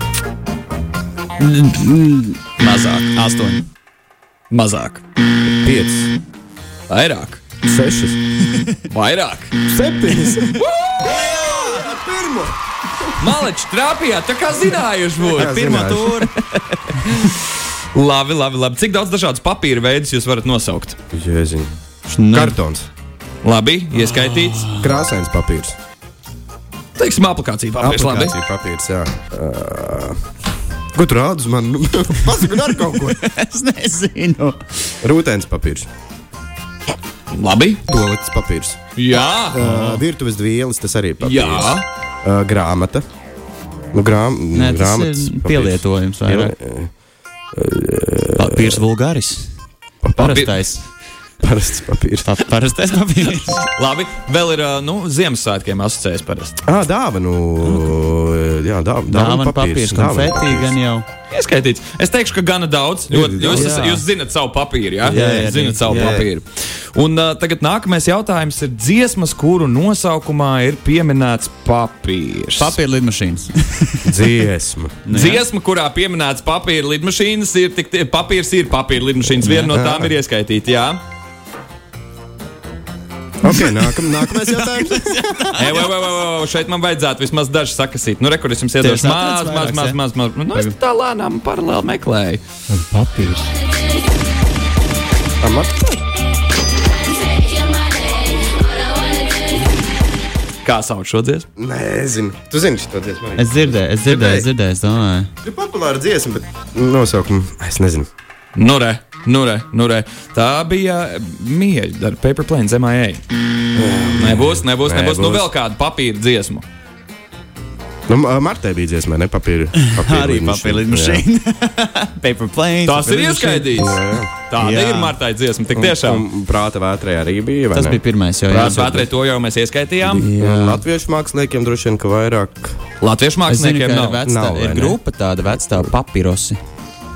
Mazāk, Astoņi. mazāk, 5, vairāk, 6, vairāk. 7. Maleči trāpījāt, tā kā zinājuši būtu. Jā, Pirmā zinājuši. tūra. labi, labi, labi. Cik daudz dažādas papīra veidus jūs varat nosaukt? Jēziņ. Nu. Kartons. Labi, ieskaitīts. Ah. Krāsains papīrs. Teiksim, aplikācija papīrs. Labi. Aplikācija papīrs, jā. Uh, Ko tu rādi uz mani? Pasaki, dari kaut ko. Es nezinu. Rūtēns papīrs, labi. toaletes papīrs, Jā, uh, virtuves vielas, tas arī ir papīrs. jā. Uh, grāmata. Nu, grām, Nē, tas ir grāmatas papīrs. pielietojums. vairāk. Papīrs vulgāris. Parastais. Parasts papīrs. Pa- Parastais papīrs. labi. Vēl ir ā, nu, Ziemassvētkiem asociēts parasti. Ah, dāvanu. Jā, dā, Dāvana papīrs, konfeti gan jau. Ieskaitīts. Es teikšu, ka gana daudz. Ļoti, jūs, daudz. esat- Jā. jūs zinat savu papīru, jā? Jā, jā, zinat jā. savu Jā, jā. papīru. Un uh, tagad nākamais jautājums ir dziesmas, kuru nosaukumā ir pieminēts papīrs. Papīra lidmašīnas. Dziesma. Nu, Dziesma, kurā pieminēts papīra lidmašīnas, ir tik tie papīrs, ir papīra lidmašīnas. Viena no tām ir ieskaitīta. Jā, ok, nākam, nākamais jautājums. Ei, vai, vai, vai, vai, vai, šeit man vajadzētu vismaz dažas sakasīt. Nu, rekur, es jums Tieši iedodu atradis maz, maz, vairākas, maz, jā? maz, maz. Nu, es tā lēnām paralēli meklēju. Papīrs. Amat. Take your mind Kā sauc šo dziesmu? Nezinu. Tu zini, šo dziesmu. arī? Es dzirdēju, es dzirdēju, es dzirdēju, es domāju. Ir populāra dziesma, bet nosaukumu es nezinu. Nu, re, nu, re, nu, re. Tā bija mīļa ar paper plane zemā ej. Nebūs, nebūs, nebūs. Nu, Nebūs. vēl kādu papīra dziesmu. Nu, Ma- Martai bija dziesma, ne papīra. papīra Arī līnija. papildus Jā. mašīna. Paper plane. Tas ir ieskaidīts. Tā Jā. ir Martai dziesma, tik tiešām. Un Prāta vētrē arī bija. vai Tas ne? bija pirmais jau. Prāts vētrē to jau mēs ieskaitījām. Un Latviešu māksliniekiem droši vien, ka vairāk. Latviešu Es zinu, ka māksliniekiem ir, nav. vectā, Nav, vai ir ne? grupa tāda vecā papirosi.